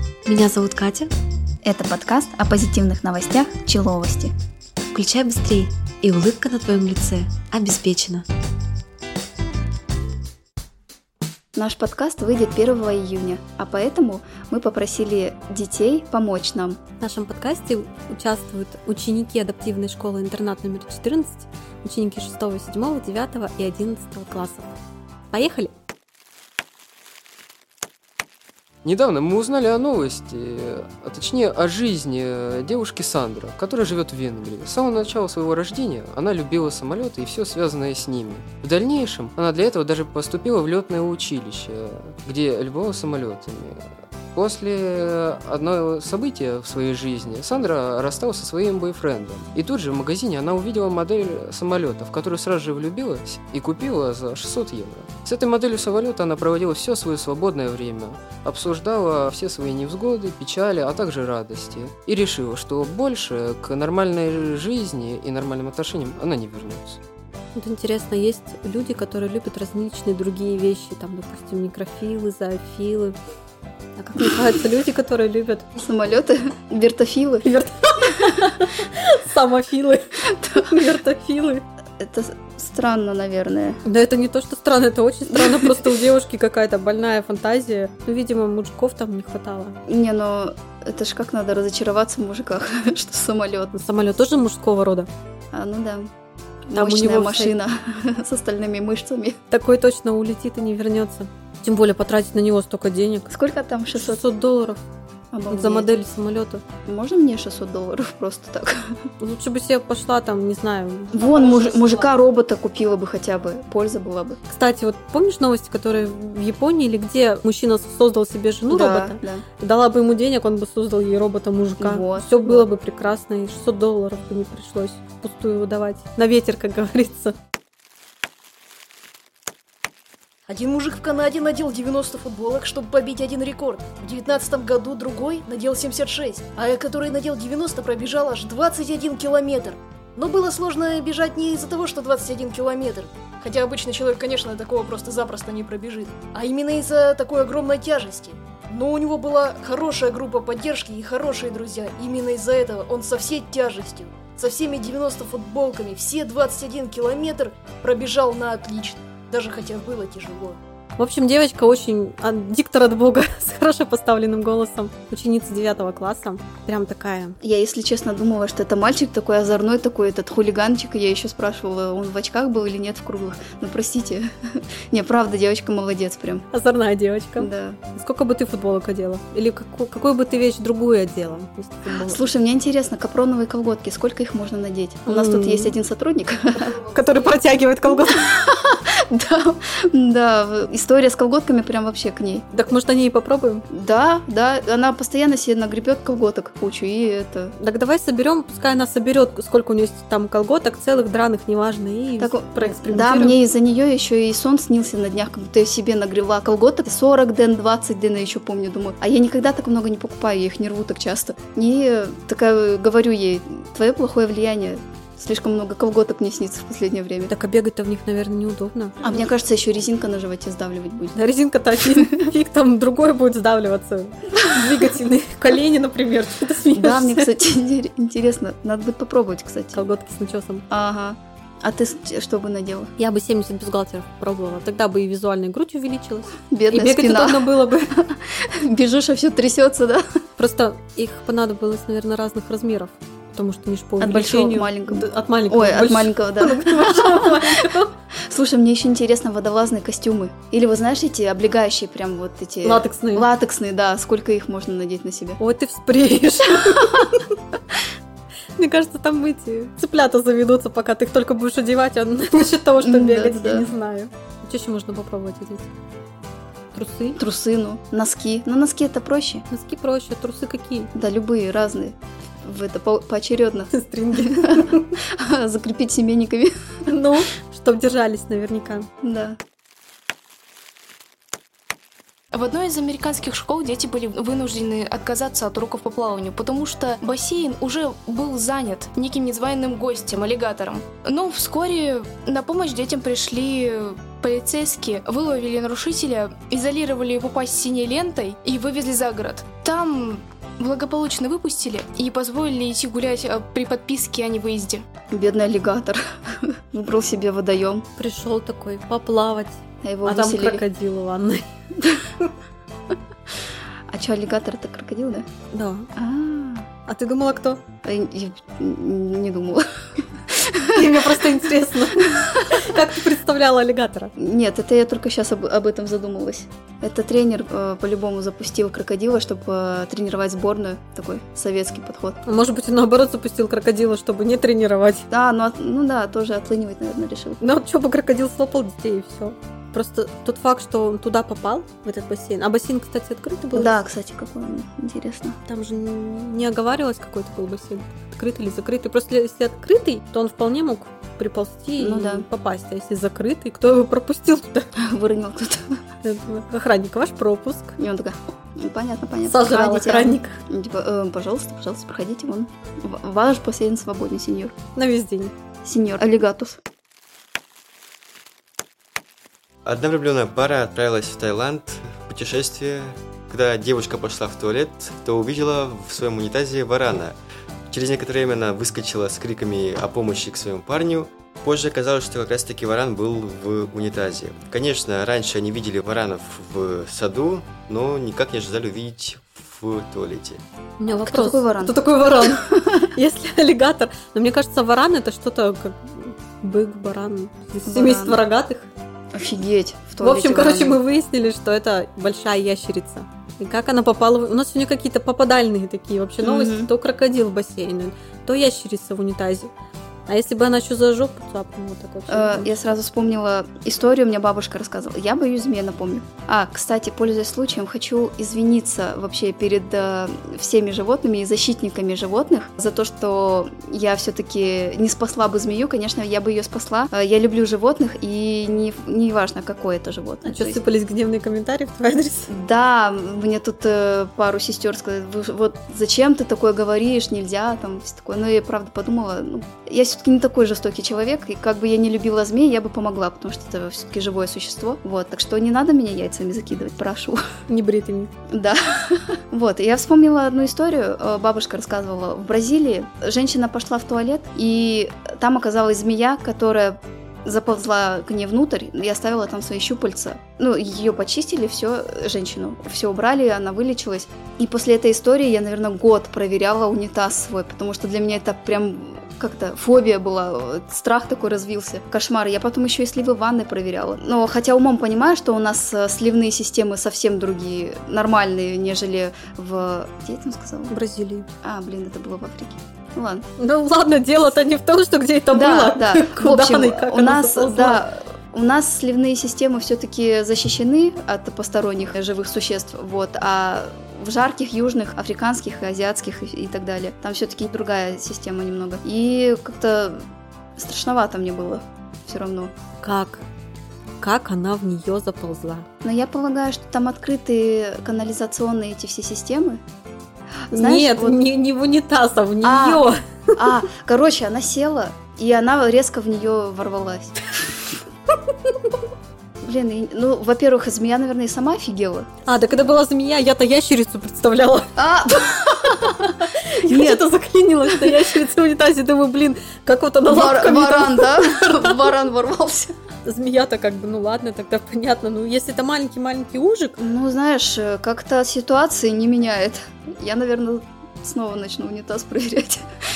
Меня зовут Катя. Это подкаст о позитивных новостях Человости. Включай быстрее, и улыбка на твоем лице обеспечена. Наш подкаст выйдет 1 июня, а поэтому мы попросили детей помочь нам. В нашем подкасте участвуют ученики адаптивной школы-интернат номер 14, ученики 6, 7, 9 и 11 классов. Поехали! Недавно мы узнали о новости, а точнее о жизни девушки Сандра, которая живет в Венгрии. С самого начала своего рождения она любила самолеты и все связанное с ними. В дальнейшем она для этого даже поступила в летное училище, где любовала самолетами. После одного события в своей жизни Сандра рассталась со своим бойфрендом. И тут же в магазине она увидела модель самолета, в которую сразу же влюбилась и купила за 600 евро. С этой моделью самолета она проводила все свое свободное время, обсуждала все свои невзгоды, печали, а также радости. И решила, что больше к нормальной жизни и нормальным отношениям она не вернется. Вот интересно, есть люди, которые любят различные другие вещи, там, допустим, некрофилы, зоофилы, а как называются люди, которые любят Самолеты, вертофилы. самофилы, вертофилы? Это с- странно, наверное. Да это не то, что странно, это очень странно, просто у девушки какая-то больная фантазия. Ну, видимо, мужиков там не хватало. Не, но это ж как надо разочароваться в мужиках, что самолет. Ну, Самолет тоже мужского рода. А, ну да. Там у Мощная него машина с остальными мышцами. Такой точно улетит и не вернется. Тем более потратить на него столько денег. Сколько там? 600? 600 долларов за Обалдеть. А модель самолета. Можно мне 600 долларов просто так? Лучше бы себе пошла там, не знаю. Вон, муж- мужика-робота купила бы хотя бы. Польза была бы. Кстати, вот помнишь новости, которые в Японии или где мужчина создал себе жену да, Ну, робота? да. Дала бы ему денег, он бы создал ей робота-мужика. Вот, Все вот. было бы прекрасно, и 600 долларов бы не пришлось пустую давать. На ветер, как говорится. Один мужик в Канаде надел 90 футболок, чтобы побить один рекорд. В 19 году другой надел 76, а который надел 90 пробежал аж 21 километр. Но было сложно бежать не из-за того, что 21 километр. Хотя обычный человек, конечно, такого просто-запросто не пробежит. А именно из-за такой огромной тяжести. Но у него была хорошая группа поддержки и хорошие друзья. Именно из-за этого он со всей тяжестью, со всеми 90 футболками, все 21 километр пробежал на отлично. Даже хотя было тяжело. В общем, девочка очень а, диктор от бога с хорошо поставленным голосом. Ученица 9 класса. Прям такая. Я, если честно, думала, что это мальчик такой озорной, такой этот хулиганчик. И я еще спрашивала, он в очках был или нет в круглых. Ну, простите. Не, правда, девочка молодец прям. Озорная девочка. Да. Сколько бы ты футболок одела? Или каку- какую бы ты вещь другую одела? вместо футболок? Слушай, мне интересно, капроновые колготки, сколько их можно надеть? У нас тут М. есть один сотрудник. Который протягивает колготки. Да, да, в- история с колготками прям вообще к ней. Так может они и попробуем? Да, да, она постоянно себе нагребет колготок кучу, и это... Так давай соберем, пускай она соберет, сколько у нее есть там колготок, целых, драных, неважно, и Так, проэкспериментируем. Да, мне из-за нее еще и сон снился на днях, как будто я себе А нагрела колготок 40 ден, 20 ден, я еще помню, думаю. А я никогда так много не покупаю, я их не рву так часто. И такая говорю ей, твое плохое влияние, слишком много колготок мне снится в последнее время. Так а бегать-то в них, наверное, неудобно. А мне кажется, еще резинка на животе сдавливать будет. Да, резинка-то один фиг, там другой будет сдавливаться. Двигательные колени, например. Что ты смеешься? Да, мне, кстати, интер- интересно. Надо будет попробовать, кстати. Колготки с начесом. Ага. А ты с- что бы надела? Я бы 70 бюстгальтеров пробовала. Тогда бы и визуальная грудь увеличилась. и Бедная бегать спина. удобно было бы. Бежишь, а все трясется, да? Просто их понадобилось, наверное, разных размеров. Потому что они ж по От большого к увеличению- маленькому. Да, От маленького. Ой, к от больш- маленького, да. к большому, к маленькому. Слушай, мне еще интересно водолазные костюмы. Или вы знаешь эти облегающие прям вот эти... Латексные. Латексные, да. Сколько их можно надеть на себя? Ой, ты вспреешь. Мне кажется, там эти цыплята заведутся, пока ты их только будешь одевать, а насчет того, что М, бегать, я да-да. не знаю. Что еще можно попробовать одеть? Трусы? Трусы, ну, носки. Но носки это проще. Носки проще, а трусы какие? Да, любые, разные. В это по- поочередно. Стринги. Закрепить семейниками. Ну, чтоб держались наверняка. Да. В одной из американских школ дети были вынуждены отказаться от уроков по плаванию, потому что бассейн уже был занят неким незваным гостем, аллигатором. Но вскоре на помощь детям пришли Полицейские выловили нарушителя, изолировали его пасть синей лентой и вывезли за город. Там благополучно выпустили и позволили идти гулять э, при подписке о невыезде. Бедный аллигатор. Выбрал себе водоем, Пришел такой поплавать, а его а там выселили. крокодил в ванной. А что, аллигатор это крокодил, да? Да. А, А ты думала, кто? а я- я не думала. Мне просто интересно, как ты представляла аллигатора? Нет, это я только сейчас об, об этом задумалась. Это тренер э, по-любому запустил крокодила, чтобы э, тренировать сборную. Такой советский подход. А Может быть, он наоборот запустил крокодила, чтобы не тренировать. Да, ну, от- ну да, тоже отлынивать, наверное, решил. Ну, вот чтобы крокодил слопал детей, и все. Просто тот факт, что он туда попал, в этот бассейн. А бассейн, кстати, открытый был? Да, кстати, какой он, интересно. Там же не оговаривалось, какой это был бассейн. Открытый или закрытый. Просто если открытый, то он вполне мог приползти Ну и да. попасть. А если закрытый, кто его пропустил туда? Выронил кто-то. Я думаю, Охранник, ваш пропуск. И он такой, «Ну, понятно, понятно. Сожрал проходите». охранника Ну, Типа, «Э, пожалуйста, пожалуйста, проходите вон. В- Ваш бассейн свободен, сеньор. на весь день. Сеньор Аллигатус. Одна влюбленная пара отправилась в Таиланд в путешествие. Когда девушка пошла в туалет, то увидела в своем унитазе варана. Через некоторое время она выскочила с криками о помощи к своему парню. Позже оказалось, что как раз-таки варан был в унитазе. Конечно, раньше они видели варанов в саду, но никак не ожидали увидеть в туалете. У меня вопрос. такой варан? Кто такой варан? Если аллигатор. Но мне кажется, варан это что-то как бык, баран, Баран. семейство рогатых. Офигеть. В, В туалете общем, короче, мы вороны. выяснили, что это большая ящерица. И как она попала... в- У нас сегодня какие-то попадальные такие вообще новости. Мгм. То крокодил в бассейне, то ящерица в унитазе. А если бы она еще за жопу цапнула, так вообще... Э, бы- Я сразу вспомнила историю, мне бабушка рассказывала. Я боюсь змея, напомню. А, кстати, пользуясь случаем, хочу извиниться вообще перед э, всеми животными и защитниками животных за то, что я все-таки не спасла бы змею. Конечно, я бы ее спасла. Э, Я люблю животных, и не, не важно, какое это животное. А что, То есть- сыпались гневные комментарии в твой адрес? Да, мне тут э, пару сестер сказали, «Вы- вот зачем ты такое говоришь, нельзя, там, все такое. Но я правда подумала, ну, я все-таки не такой жестокий человек, и как бы я не любила змей, я бы помогла, потому что это все-таки живое существо, вот, так что не надо меня яйцами закидывать, прошу. Небритыми. Да. Вот, и я вспомнила одну историю, э, бабушка рассказывала. В Бразилии женщина пошла в туалет, и там оказалась змея, которая заползла к ней внутрь и оставила там свои щупальца. Ну, ее почистили, все, женщину, все убрали, она вылечилась. И после этой истории я, наверное, год проверяла унитаз свой, потому что для меня это прям как-то фобия была, э, страх такой развился, кошмар. Я потом еще и сливы в ванной проверяла. Но хотя умом понимаю, что у нас э, сливные системы совсем другие, нормальные, нежели в... Где я там сказала? В Бразилии. А, блин, это было в Африке. Ну ладно. Ну ладно, дело-то не в том, что где это да, было. да. В Куда общем, она и как у она нас, заползла. да, у нас сливные системы все-таки защищены от посторонних э, живых существ, вот, а в жарких, южных, африканских, и азиатских и, и так далее. Там все-таки другая система немного. И как-то страшновато мне было все равно. Как? Как она в нее заползла? Но я полагаю, что там открытые канализационные эти все системы. Знаешь, Нет, вот- не, не в унитаз, а в нее. А. А, короче, она села, и она резко в нее ворвалась. Блин, и- ну, во-первых, змея, наверное, и сама офигела. А, да когда была змея, я-то ящерицу представляла. А, Я что-то заклинилась на ящерице в унитазе. Думаю, блин, как вот она вар- лапками там. варан, да? Варан ворвался. Змея-то как бы, ну ладно, тогда понятно. Ну, если это маленький-маленький ужик, Ну, знаешь, э, как-то ситуации не меняет. Я, наверное, снова начну унитаз проверять.